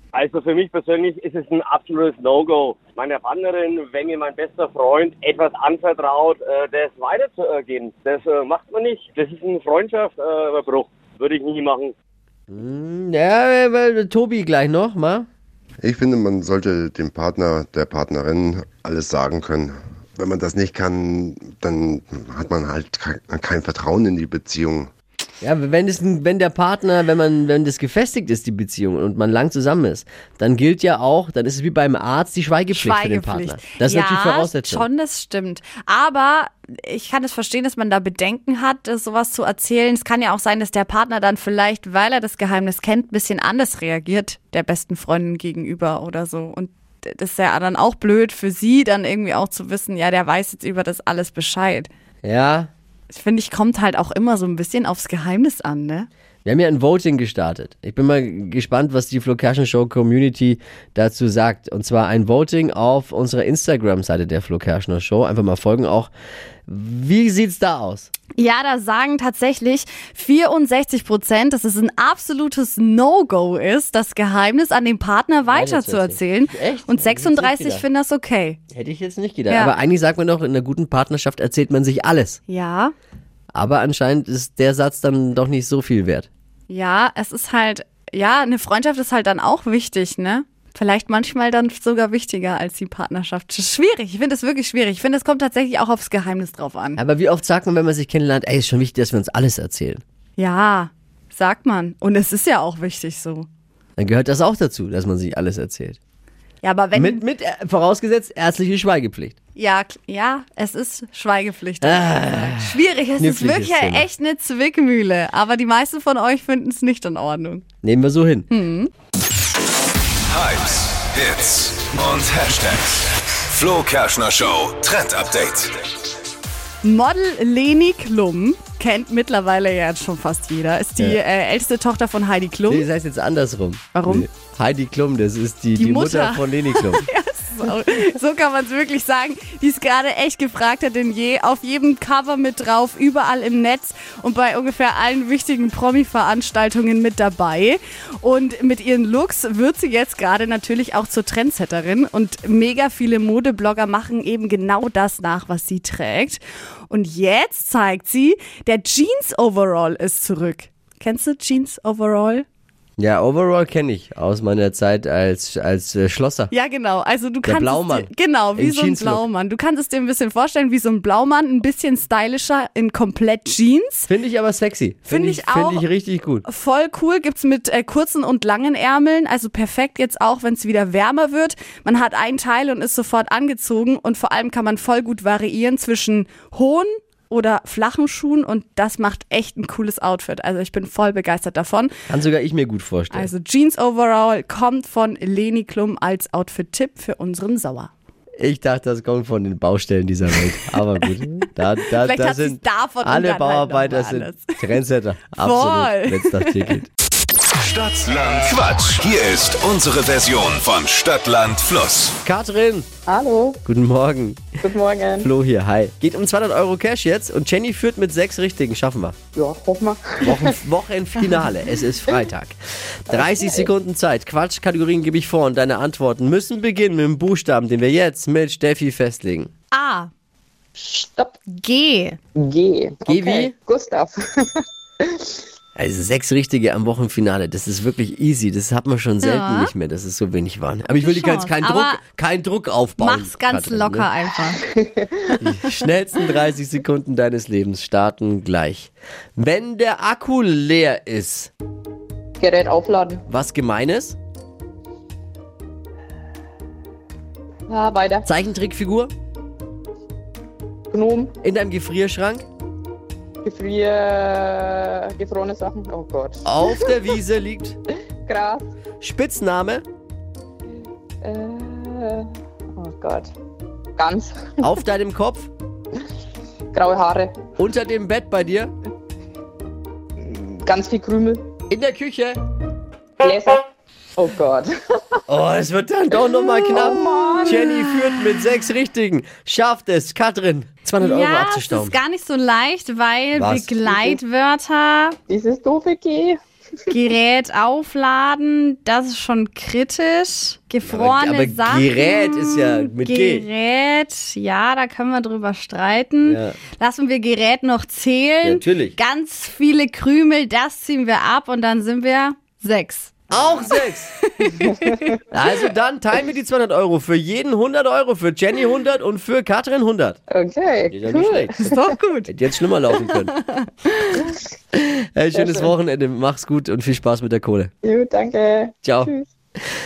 Also für mich persönlich ist es ein absolutes No-Go. Meiner Partnerin, wenn mir mein bester Freund etwas anvertraut, äh, das weiterzugeben, das äh, macht man nicht. Das ist ein Freundschaftsüberbruch. Würde ich nie machen. Ja, weil- Tobi gleich noch, mal. Ich finde, man sollte dem Partner, der Partnerin alles sagen können. Wenn man das nicht kann, dann hat man halt kein, kein Vertrauen in die Beziehung. Ja, wenn, es, ein- wenn der Partner, wenn man, wenn das gefestigt ist, die Beziehung und man lang zusammen ist, dann gilt ja auch, dann ist es wie beim Arzt die Schweigepflicht, für den Schweigepflicht. Partner. Das ist ja, natürlich Voraussetzung. schon, das stimmt. Aber ich kann es verstehen, dass man da Bedenken hat, das sowas zu erzählen. Es kann ja auch sein, dass der Partner dann vielleicht, weil er das Geheimnis kennt, ein bisschen anders reagiert, der besten Freundin gegenüber oder so. Und das ist ja dann auch blöd für sie, dann irgendwie auch zu wissen, ja, der weiß jetzt über das alles Bescheid. Ja. Ich finde, ich kommt halt auch immer so ein bisschen aufs Geheimnis an, ne? Wir haben ja ein Voting gestartet. Ich bin mal gespannt, was die Flo Kerschner Show Community dazu sagt. Und zwar ein Voting auf unserer Instagram-Seite der Flo Kerschner Show. Einfach mal folgen auch. Wie sieht's da aus? Ja, da sagen tatsächlich 64 Prozent, dass es ein absolutes No-Go ist, das Geheimnis an den Partner weiterzuerzählen. Echt? Und Hätte ich 36 jetzt nicht gedacht. finden das okay. Hätte ich jetzt nicht gedacht. Ja. Aber eigentlich sagt man doch, in einer guten Partnerschaft erzählt man sich alles. Ja, Aber anscheinend ist der Satz dann doch nicht so viel wert. ja, es ist halt, ja, eine Freundschaft ist halt dann auch wichtig, ne? Vielleicht manchmal dann sogar wichtiger als die Partnerschaft. Schwierig, ich finde es wirklich schwierig. Ich finde, es kommt tatsächlich auch aufs Geheimnis drauf an. Aber wie oft sagt man, wenn man sich kennenlernt, ey, ist schon wichtig, dass wir uns alles erzählen. Ja, sagt man. Und es ist ja auch wichtig so. Dann gehört das auch dazu, dass man sich alles erzählt. Ja, aber wenn Mit, mit äh, vorausgesetzt ärztliche Schweigepflicht. Ja, kl- ja, es ist Schweigepflicht. Schwierig, es ist Ah, kniffliges wirklich Thema. echt eine Zwickmühle. Aber die meisten von euch finden es nicht in Ordnung. Nehmen wir so hin. Hm. Hypes, Hits und Hashtags. Flo Kerschner Show Trend Update. Model Leni Klum kennt mittlerweile ja jetzt schon fast jeder. Ist die Ja. äh, älteste Tochter von Heidi Nee, Klum. das heißt jetzt andersrum. Warum? Nee. Heidi Klum, das ist die, die, Die Mutter. Mutter. von Leni Klum. So, so kann man es wirklich sagen. Die ist gerade echt gefragter denn je. Auf jedem Cover mit drauf, überall im Netz und bei ungefähr allen wichtigen Promi-Veranstaltungen mit dabei. Und mit ihren Looks wird sie jetzt gerade natürlich auch zur Trendsetterin. Und mega viele Modeblogger machen eben genau das nach, was sie trägt. Und jetzt zeigt sie, der Jeans-Overall ist zurück. Kennst du Jeans-Overall? ja, Overall kenne ich aus meiner Zeit als, als äh, Schlosser. Ja, genau. Also du kannst Blaumann. Es dir, genau, wie Im so ein Jeanslook. Blaumann. Du kannst es dir ein bisschen vorstellen, wie so ein Blaumann, ein bisschen stylischer in komplett Jeans. Finde ich aber sexy. Finde ich auch. Finde ich richtig gut. Voll cool, gibt's mit äh, kurzen und langen Ärmeln, also perfekt jetzt auch, wenn es wieder wärmer wird. Man hat ein Teil und ist sofort angezogen und vor allem kann man voll gut variieren zwischen hohen oder flachen Schuhen und das macht echt ein cooles Outfit. Also ich bin voll begeistert davon. Kann sogar ich mir gut vorstellen. Also Jeans Overall kommt von Leni Klum als Outfit-Tipp für unseren Sauer. Ich dachte, das kommt von den Baustellen dieser Welt. Aber gut, da, da, Vielleicht da hat sie's sind davon und dann alle halt Bauarbeiter noch mal sind anders. Trendsetter. Absolut. Voll. Letzter Ticket. Stadtland Quatsch. Hier ist unsere Version von Stadtland Fluss. Katrin. Hallo. Guten Morgen. Guten Morgen. Flo hier, hi. Geht um 200 Euro Cash jetzt und Jenny führt mit sechs Richtigen. Schaffen wir. Ja, hoff mal. Wochen, Wochenfinale. Es ist Freitag. 30 Sekunden Zeit. Quatschkategorien gebe ich vor und deine Antworten müssen beginnen mit dem Buchstaben, den wir jetzt mit Steffi festlegen. A. Stopp. G. G. Geh wie? Gustav. Also sechs richtige am Wochenfinale, das ist wirklich easy. Das hat man schon selten Ja. nicht mehr, dass es so wenig waren. Aber ich will dir keinen Chance, keinen aber Druck, keinen Druck aufbauen. Mach's ganz Katrin, locker einfach. Ne? Schnellsten 30 Sekunden deines Lebens starten gleich. Wenn der Akku leer ist, Gerät aufladen. was gemeines? Ja, weiter. Zeichentrickfigur? Gnom. In deinem Gefrierschrank? Gefrier... gefrorene Sachen. Oh Gott. Auf der Wiese liegt Gras. Spitzname Äh, oh Gott. Ganz. auf deinem Kopf, Graue Haare. unter dem Bett bei dir, Ganz viel Krümel. in der Küche. Gläser. Oh Gott. Oh, es wird dann doch nochmal knapp. Oh, Jenny führt mit sechs Richtigen. Schafft es, Katrin, 200 Euro Ja, es ist abzustauben. gar nicht so leicht, weil Was? Begleitwörter, Dieses doofe G. Gerät aufladen, das ist schon kritisch. Gefrorene Aber- aber Sachen. Gerät ist ja mit G. Gerät, ja, da können wir drüber streiten. Ja. Lassen wir Gerät noch zählen. Ja, natürlich. Ganz viele Krümel, das ziehen wir ab und dann sind wir sechs. Auch sechs. also dann teilen wir die 200 Euro. Für jeden 100 Euro, für Jenny 100 und für Katrin 100. Okay. Ist ja nicht schlecht. Ist doch Oh, gut. Hätte jetzt schlimmer laufen können. Hey, schönes Wochenende, mach's gut und viel Spaß mit der Kohle. Gut, danke. Ciao. Tschüss.